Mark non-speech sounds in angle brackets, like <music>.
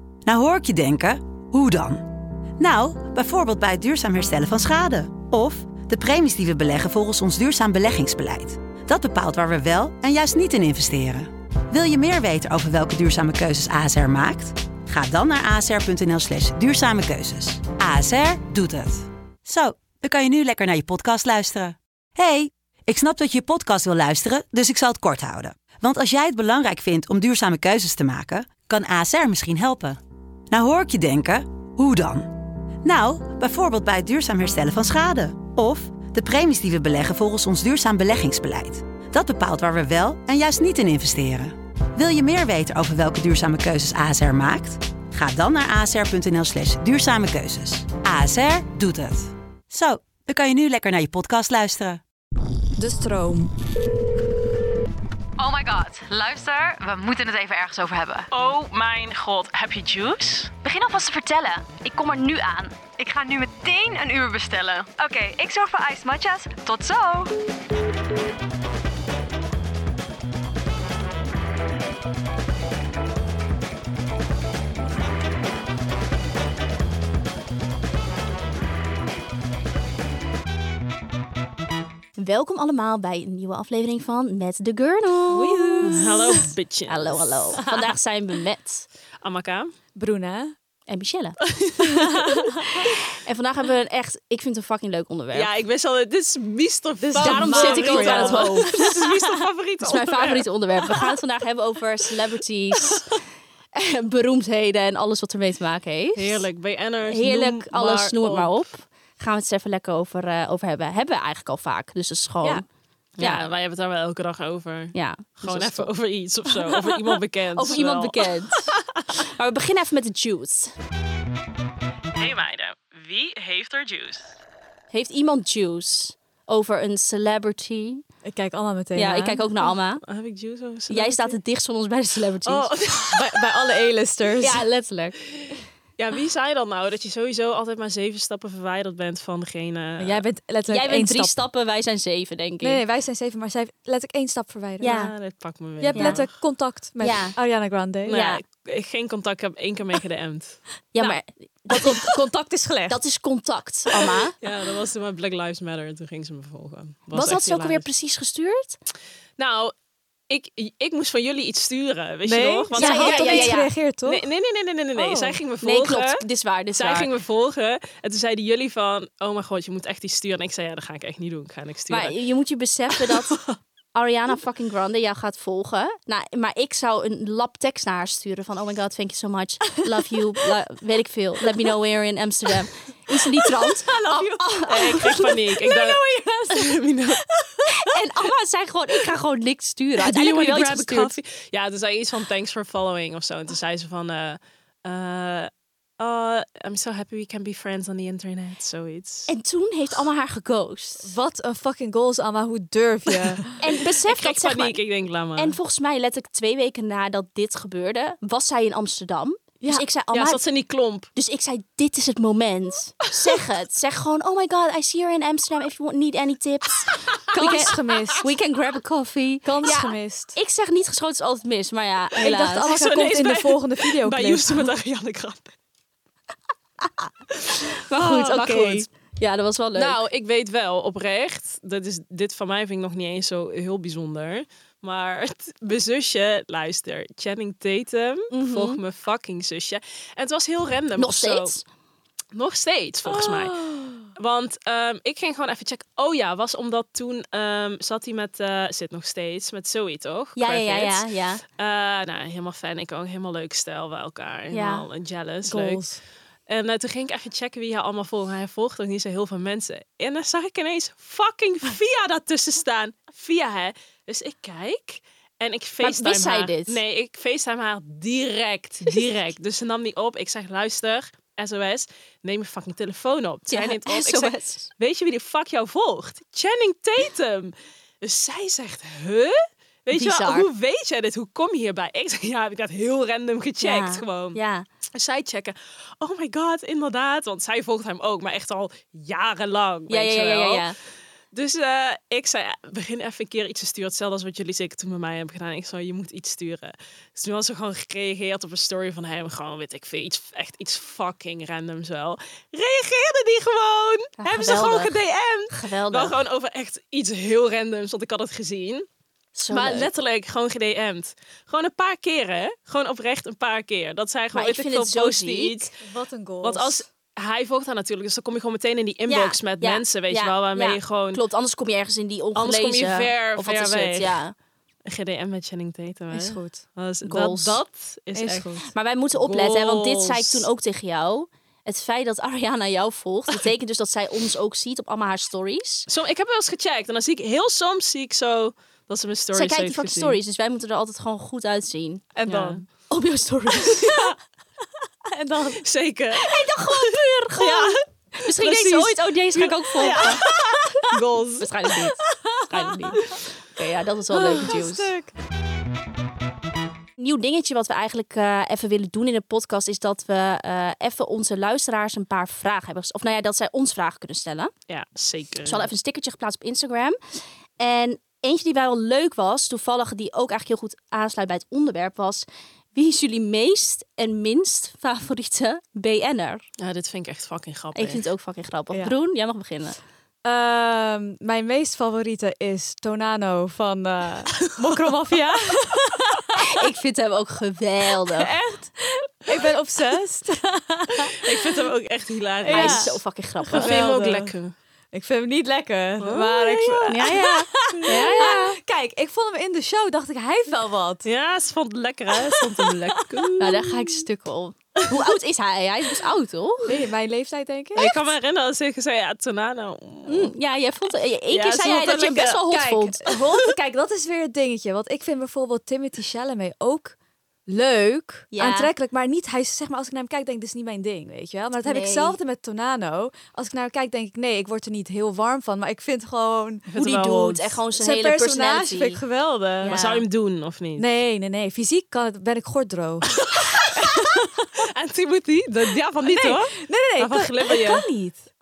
Nou hoor ik je denken, hoe dan? Nou, bijvoorbeeld bij het duurzaam herstellen van schade. Of de premies die we beleggen volgens ons duurzaam beleggingsbeleid. Dat bepaalt waar we wel en juist niet in investeren. Wil je meer weten over welke duurzame keuzes ASR maakt? Ga dan naar asr.nl slash duurzame keuzes. ASR doet het. Zo, dan kan je nu lekker naar je podcast luisteren. Hey, ik snap dat je je podcast wil luisteren, dus ik zal het kort houden. Want als jij het belangrijk vindt om duurzame keuzes te maken, kan ASR misschien helpen. Nou hoor ik je denken, hoe dan? Nou, bijvoorbeeld bij het duurzaam herstellen van schade. Of de premies die we beleggen volgens ons duurzaam beleggingsbeleid. Dat bepaalt waar we wel en juist niet in investeren. Wil je meer weten over welke duurzame keuzes ASR maakt? Ga dan naar asr.nl slash duurzame keuzes. ASR doet het. Zo, dan kan je nu lekker naar je podcast luisteren. De stroom. Oh my god, luister, we moeten het even ergens over hebben. Oh mijn god, heb je juice? Begin alvast te vertellen. Ik kom er nu aan. Ik ga nu meteen een uur bestellen. Oké, ik zorg voor ijs matcha's. Tot zo! Welkom allemaal bij een nieuwe aflevering van Met de Gurnels. Hallo, bitches. Hallo, hallo. Vandaag zijn we met Amaka. Bruna. en Michelle. en vandaag hebben we een echt, ik vind het een fucking leuk onderwerp. Ja, ik ben al... Dit is Mister Dus daarom zit ik ook aan het hoofd. Dit is Mister favoriet Het is mijn favoriete onderwerp. We gaan het vandaag hebben over <laughs> celebrities, en beroemdheden en alles wat ermee te maken heeft. Heerlijk, BN'ers. Heerlijk, noem alles, noem het maar op. op. Gaan we het eens even lekker over, eh, over hebben. Hebben we eigenlijk al vaak, dus het is gewoon... Ja. Ja, wij hebben het daar wel elke dag over. ja. Dus Gewoon dat is even over iets of <laughs> zo. Over iemand bekend. Over iemand Wel. bekend. <laughs> maar we beginnen even met de juice. Hey meiden, wie heeft er juice? Heeft iemand juice over een celebrity? Oh. Ik kijk allemaal meteen Ja, aan. ik kijk ook naar Alma. Oh, Heb ik juice over Jij celebrity? staat het dichtst van ons bij de celebrities. Oh, <laughs> bij, bij alle A-listers. Ja, letterlijk. ja, wie zei dan nou? Dat je sowieso altijd maar zeven stappen verwijderd bent van degene... Jij bent letterlijk Jij bent één drie stap. stappen, wij zijn zeven, denk ik. Nee, nee, wij zijn zeven, maar zij heeft letterlijk één stap verwijderd. Ja. Ah, dit pakt me weer. Je hebt Ja. letterlijk contact met Ja. Ariana Grande. Nou, Ja. ik- ik- geen contact, ik heb één keer mee gedm'd. ja, nou. maar Dat con- contact is gelegd. dat is contact, Alma. <laughs> Ja, dat <laughs> was toen met Black Lives Matter. Toen ging ze me volgen. Wat echt had ze ook alweer hilarisch. precies gestuurd? Nou, ik, ik moest van jullie iets sturen, weet je nee, nog? Ja, zij ze had ja, toch ja, iets ja. gereageerd, toch? Nee, nee, nee, nee, nee, nee, nee, nee. Oh. Zij ging me volgen. Nee, klopt. Dit is waar, dit is Zij waar. ging me volgen. En toen zeiden jullie van, oh mijn god, je moet echt iets sturen. En ik zei, ja, dat ga ik echt niet doen. Ik ga niks sturen. Maar je moet je <laughs> beseffen dat Ariana fucking Grande jou gaat volgen. Nou, maar ik zou een lap tekst naar haar sturen van... Oh my god, thank you so much. <laughs> Love you. La- weet ik veel. Let me know where in Amsterdam. Is in die <laughs> trant. Love Oh, you. Nee, Eh, ik kreeg <laughs> paniek. Ik dacht, En Alma zei gewoon, ik ga gewoon niks sturen. do you Uiteindelijk want heb to je wel grab iets a gestuurd. coffee? Ja, toen zei iets van, thanks for following of zo. En toen zei ze van, eh, eh, eh, I'm so happy we can be friends on the internet. Zoiets. En toen heeft Alma haar geghost. <laughs> Wat een fucking goals, Amma. Hoe durf <laughs> je? En besef Ik kreeg dat, zeg maar... paniek. Ik denk, laat maar. En volgens mij, letterlijk twee weken nadat dit gebeurde, was zij in Amsterdam. Dus ik zei, Alma, ja, zat ze in die klomp. Dus ik zei, dit is het moment. Zeg het. Zeg gewoon, oh my god, I see her in Amsterdam. If you want, need any tips, Kans <laughs> gemist. we can grab a coffee. Kans Ja, gemist. Ik zeg niet geschoten is altijd mis, maar ja, Ik helaas. dacht, Anna Zo, nee, komt is in de bij- <laughs> volgende video. Bij Houston met Ariane Grande. maar goed, Ah, oké. maar goed. Ja, dat was wel leuk. Nou, ik weet wel, oprecht. Dat is, dit van mij vind ik nog niet eens zo heel bijzonder. Maar het- mijn zusje, luister, Channing Tatum volgt mijn fucking zusje. En het was heel random. Mhm. Nog of zo. steeds. Oh. Nog steeds, volgens mij. Want ehm, ik ging gewoon even checken. Oh ja, was omdat toen ehm, zat hij met, eh, zit nog steeds, met Zoe toch? Ja, ja, ja, Kravitz. ja, <laughs> ja. Eh, nou, helemaal fan. Ik ook. Helemaal leuk stijl bij elkaar. Helemaal eh, jealous. Leuk. Goals. En eh, toen ging ik even checken wie hij allemaal volgt. Hij volgt ook niet zo heel veel mensen. En dan zag ik ineens <laughs> fucking Via daartussen staan. Via, hè? Dus ik kijk en ik facetime wist zij haar. dit? Nee, ik facetime haar <laughs> direct, direct. dus ze nam die op. Ik zeg, luister, SOS, neem je fucking telefoon op. Zij neemt op. Ik zeg, SOS. weet je wie de fuck jou volgt? Channing Tatum. Dus zij zegt, huh? Weet je wel, Bizar. hoe weet jij dit? Hoe kom je hierbij? Ik zeg, ja, heb ik dat heel random gecheckt Ja, gewoon. Ja. En zij checken. Oh my god, inderdaad. Want zij volgt hem ook, maar echt al jarenlang. Ja, weet ja, je ja, ja, wel. ja. Dus eh, ik zei, ja, begin even een keer iets te sturen. Hetzelfde als wat jullie zeker toen met mij hebben gedaan. Ik zei, je moet iets sturen. Dus toen had ze gewoon gereageerd op een story van hem. Gewoon, weet ik veel, iets, echt iets fucking randoms wel. Reageerde die gewoon! Ja, hebben ze gewoon geweldig. gedm'd! Wel Geweldig. gewoon over echt iets heel randoms, want ik had het gezien. Oh, Zo maar leuk. letterlijk gewoon gedm'd. Gewoon een paar keren. hè. Gewoon oprecht een paar keer. Dat zij gewoon, Maar ik weet vind veel, het zo posten ziek. iets. Wat een goal. Want als... Hij volgt haar natuurlijk, dus dan kom je gewoon meteen in die inbox met ja, mensen, weet ja, je wel, waarmee ja. je gewoon Klopt, anders kom je ergens in die kom je ongelezen. ver, of wat ver is weg. het, ja. GDM met Channing Tatum. hè? Is goed. Dat, is- dat- Goals. dat is, Is echt... goed. Maar wij moeten opletten, hè, want dit zei ik Goals. toen ook tegen jou. Het feit dat Ariana jou volgt, betekent dus dat zij ons ook ziet op allemaal haar stories. Som, ik heb wel eens gecheckt en dan zie ik heel soms zie ik zo dat ze mijn stories zij kijkt die heeft fucking gezien. stories, dus wij moeten er altijd gewoon goed uitzien. En Ja. dan? Op jouw <laughs> stories. en dan <laughs> Zeker. gewoon puur, gewoon. Misschien denkt ze precies. ooit, oh deze ga ik ook volgen. <laughs> Goals. Waarschijnlijk niet. <laughs> Waarschijnlijk niet. Oké, ja, dat was wel leuke juice. Stuk. nieuw dingetje wat we eigenlijk eh, even willen doen in de podcast is dat we eh, even onze luisteraars een paar vragen hebben. ges- Of nou ja, dat zij ons vragen kunnen stellen. Ja, zeker. Dus we hadden even een stickertje geplaatst op Instagram. En eentje die wel leuk was, toevallig die ook eigenlijk heel goed aansluit bij het onderwerp, was wie is jullie meest en minst favoriete BN'er? Ja, dit vind ik echt fucking grappig. Ik vind het ook fucking grappig. Ja. Broen, jij mag beginnen. Ehm, mijn meest favoriete is Tonano <laughs> van eh Mokromafia. <laughs> ik vind hem ook geweldig. Echt? Ik ben obsessed. Ik vind hem ook echt hilarisch. Hij Ja. is zo fucking Ik grappig. vind hem ook Geweldig. lekker. Ik vind hem niet lekker. maar ik, <laughs> Ja, ja. ja, ja. Kijk, ik vond hem in de show, dacht ik, hij heeft wel wat. Ja, ze vond het lekker, hè? Ze vond <laughs> hem lekker. Nou, daar ga ik stuk op. Hoe oud is hij? Hij is best oud, toch? <laughs> Nee, mijn leeftijd, denk ik. Ik kan me herinneren als ik zei, ja, nou, Tornado. Mm, ja, jij vond het. Eén Ja, keer ze zei jij vond dat je hem het best wel hot Kijk, vond. hot, kijk, dat is weer het dingetje. Want ik vind bijvoorbeeld Timothy Chalamet ook leuk, Ja. aantrekkelijk, maar niet, hij, is- zeg maar, als ik naar hem kijk, denk ik, dit is niet mijn ding, weet je wel. Maar dat heb ik Nee. hetzelfde met Tonano. Als ik naar hem kijk, denk ik, nee, ik word er niet heel warm van, maar ik vind gewoon Hoe die doet en gewoon zijn, zijn hele personage personality. vind ik geweldig. Ja. Maar zou je hem doen, of niet? Nee, nee, nee. Fysiek kan het, ben ik <laughs> gordroog. En Timothy? Dat, ja, van niet, Nee. hoor. Nee, nee, nee. Waarvan het kan- glibber je? Het kan niet.